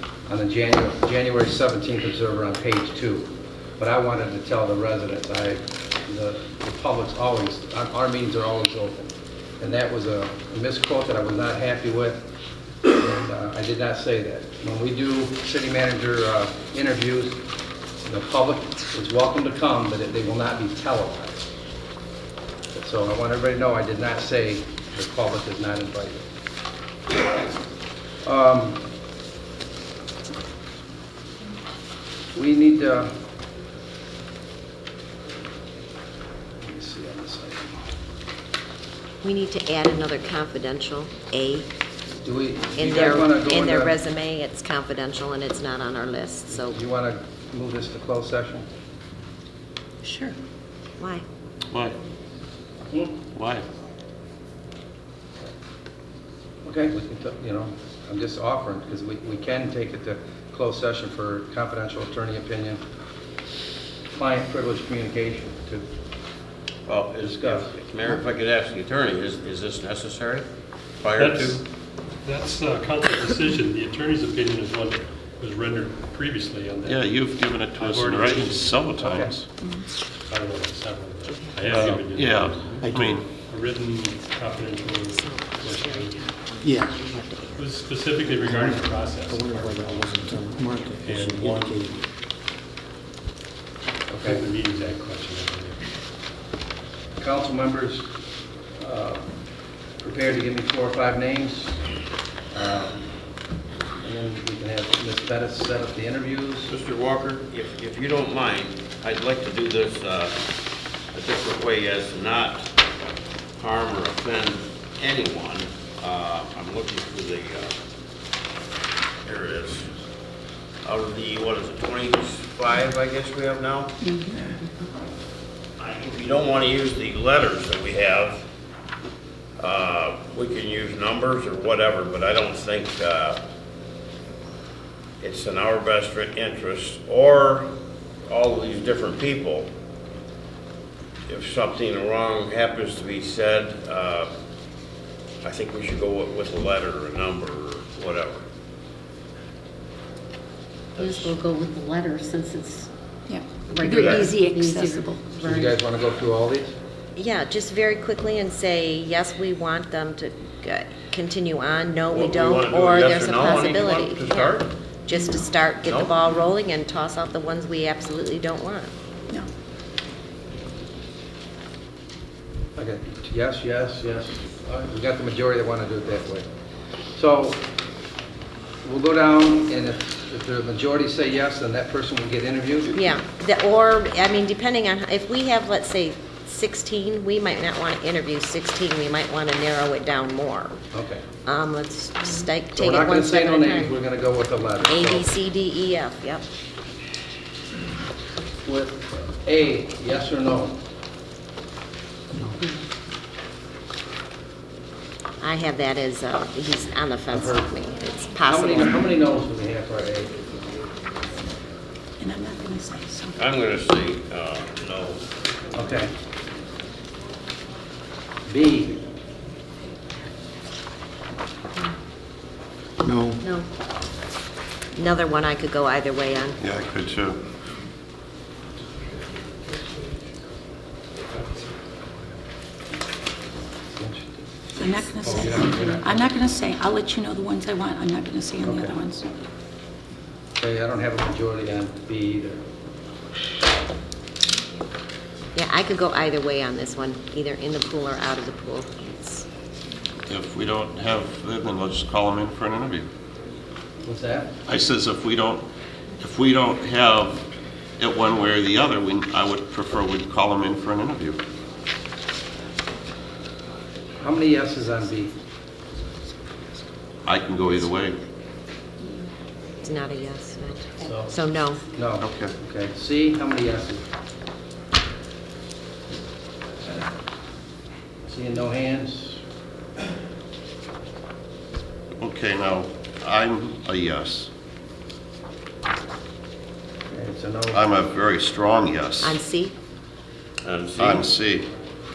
on the January, January 17th Observer on page two. But I wanted to tell the residents, I, the, the public's always, our, our meetings are always open. And that was a misquote that I was not happy with. And uh, I did not say that. When we do city manager uh, interviews, the public is welcome to come, but it- they will not be televised. So I want everybody to know, I did not say the public is not invited. Um, We need to... Let me see on this item. We need to add another confidential A Do we, in you guys their, want to go in their into- resume. It's confidential and it's not on our list, so, You want to move this to closed session? sure. Why? Why? Why? Okay, we can, t- you know, I'm just offering, because we, we can take it to closed session for confidential attorney opinion, client privilege communication to, Well, is, Discuss. if- Mayor, if I could ask the attorney, is, is this necessary prior That's, to? that's uh, council decision. The attorney's opinion is what was rendered previously on Yeah, that. you've given it to us in I've already writing changed it. several times. I don't know, it's not really that. I have given you. Yeah, I mean, A written confidential. So, Sherry, question. Yeah, you have to add. It was specifically regarding the process. I wonder why that wasn't uh, marked. It And should one- indicate The okay? meetings act question. I believe. Council members, uh, prepare to give me four or five names. um, And then we can have Ms. Bettis set up the interviews. Mr. Walker, if, if you don't mind, I'd like to do this uh, a different way as to not harm or offend anyone. Uh, I'm looking for the, uh, here it is. Out of the, what is it, 25, I guess we have now? I- If you don't want to use the letters that we have, uh, we can use numbers or whatever, but I don't think uh, it's in our best interest, or all of these different people, if something wrong happens to be said, uh, I think we should go with- with a letter or a number or whatever. Yes, we'll go with the letter since it's Yeah. regular. They're easy easier. accessible. So you guys want to go through all these? Yeah, just very quickly and say, yes, we want them to uh, continue on, no, What, we we wanna don't, do or yes there's or a no on each one possibility. to Yeah. start? Just to start, get the No? ball rolling and toss out the ones we absolutely don't want. No. Okay, yes, yes, yes. All right, We got the majority that want to do it that way. So we'll go down, and if, if the majority say yes, then that person will get interviewed. Yeah, the, or, I mean, depending on, if we have, let's say, 16, we might not want to interview 16, we might want to narrow it down more. Okay. Um, let's stake, So we're not take it going one to say step no at a names, we're time. going to go with the letter. A, So B, C, D, E, F, yep. With A, yes or no? I have that as, uh, he's on the fence with me, it's How many, how possible. many no's do we have for A? And I'm not going to say so. I'm going to say, uh, no. Okay. B, No, No. Another one I could go either way on. yeah, I could too. I'm not going to say. you're not- you're not- I'm not going to say. I'll let you know the ones I want. I'm not going to say on the Okay. other ones. okay, I don't have a majority on B either. Yeah, I could go either way on this one, either in the pool or out of the pool. It's- If we don't have, them, then let's call them in for an interview. What's that? I says if we don't, if we don't have it one way or the other, we, I would prefer we'd call them in for an interview. How many yeses on B? I can go either way. It's not a yes, So- no. So no. No. Okay. Okay, C, how many yeses? Seeing no hands? Okay, now, I'm a yes. Okay, it's a no. I'm a very strong yes. On C? And see, On C.